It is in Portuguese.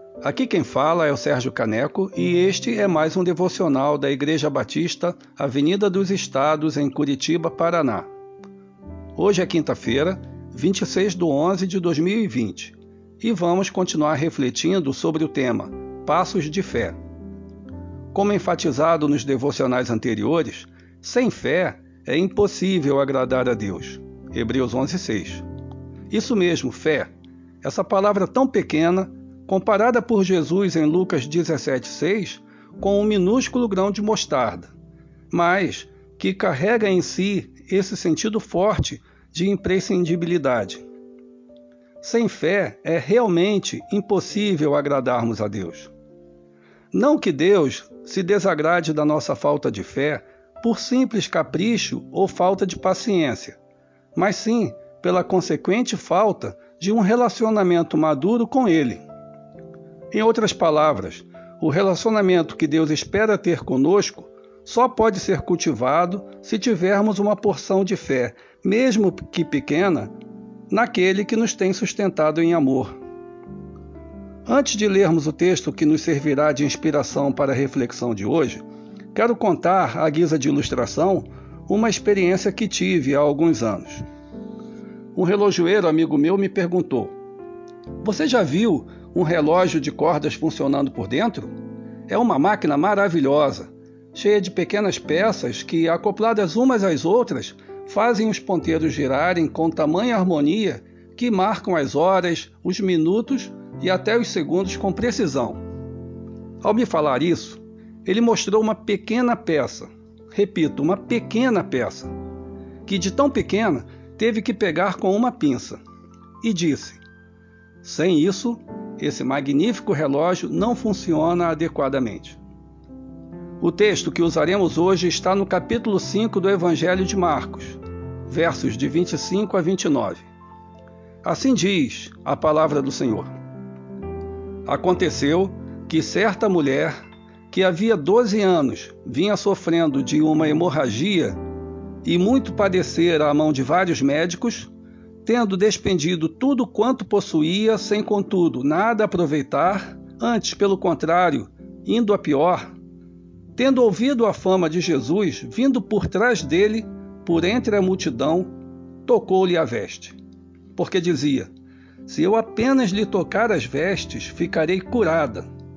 Aqui quem fala é o Sérgio Caneco e este é mais um devocional da Igreja Batista, Avenida dos Estados, em Curitiba, Paraná. Hoje é quinta-feira, 26 de 11 de 2020 e vamos continuar refletindo sobre o tema Passos de Fé. Como enfatizado nos devocionais anteriores, sem fé é impossível agradar a Deus. Hebreus 11:6. Isso mesmo, fé. Essa palavra tão pequena, comparada por Jesus em Lucas 17:6 com um minúsculo grão de mostarda, mas que carrega em si esse sentido forte de imprescindibilidade. Sem fé é realmente impossível agradarmos a Deus. Não que Deus se desagrade da nossa falta de fé por simples capricho ou falta de paciência, mas sim pela consequente falta de um relacionamento maduro com Ele. Em outras palavras, o relacionamento que Deus espera ter conosco só pode ser cultivado se tivermos uma porção de fé, mesmo que pequena, naquele que nos tem sustentado em amor. Antes de lermos o texto que nos servirá de inspiração para a reflexão de hoje, quero contar, à guisa de ilustração, uma experiência que tive há alguns anos. Um relojoeiro amigo meu me perguntou: Você já viu um relógio de cordas funcionando por dentro? É uma máquina maravilhosa, cheia de pequenas peças que, acopladas umas às outras, fazem os ponteiros girarem com tamanha harmonia que marcam as horas, os minutos e até os segundos com precisão. Ao me falar isso, ele mostrou uma pequena peça, repito, uma pequena peça, que de tão pequena teve que pegar com uma pinça e disse: Sem isso, esse magnífico relógio não funciona adequadamente. O texto que usaremos hoje está no capítulo 5 do Evangelho de Marcos, versos de 25 a 29. Assim diz a palavra do Senhor. Aconteceu que certa mulher, que havia 12 anos vinha sofrendo de uma hemorragia e muito padecer à mão de vários médicos, tendo despendido tudo quanto possuía, sem contudo nada aproveitar, antes, pelo contrário, indo a pior, tendo ouvido a fama de Jesus, vindo por trás dele, por entre a multidão, tocou-lhe a veste. Porque dizia: Se eu apenas lhe tocar as vestes, ficarei curada.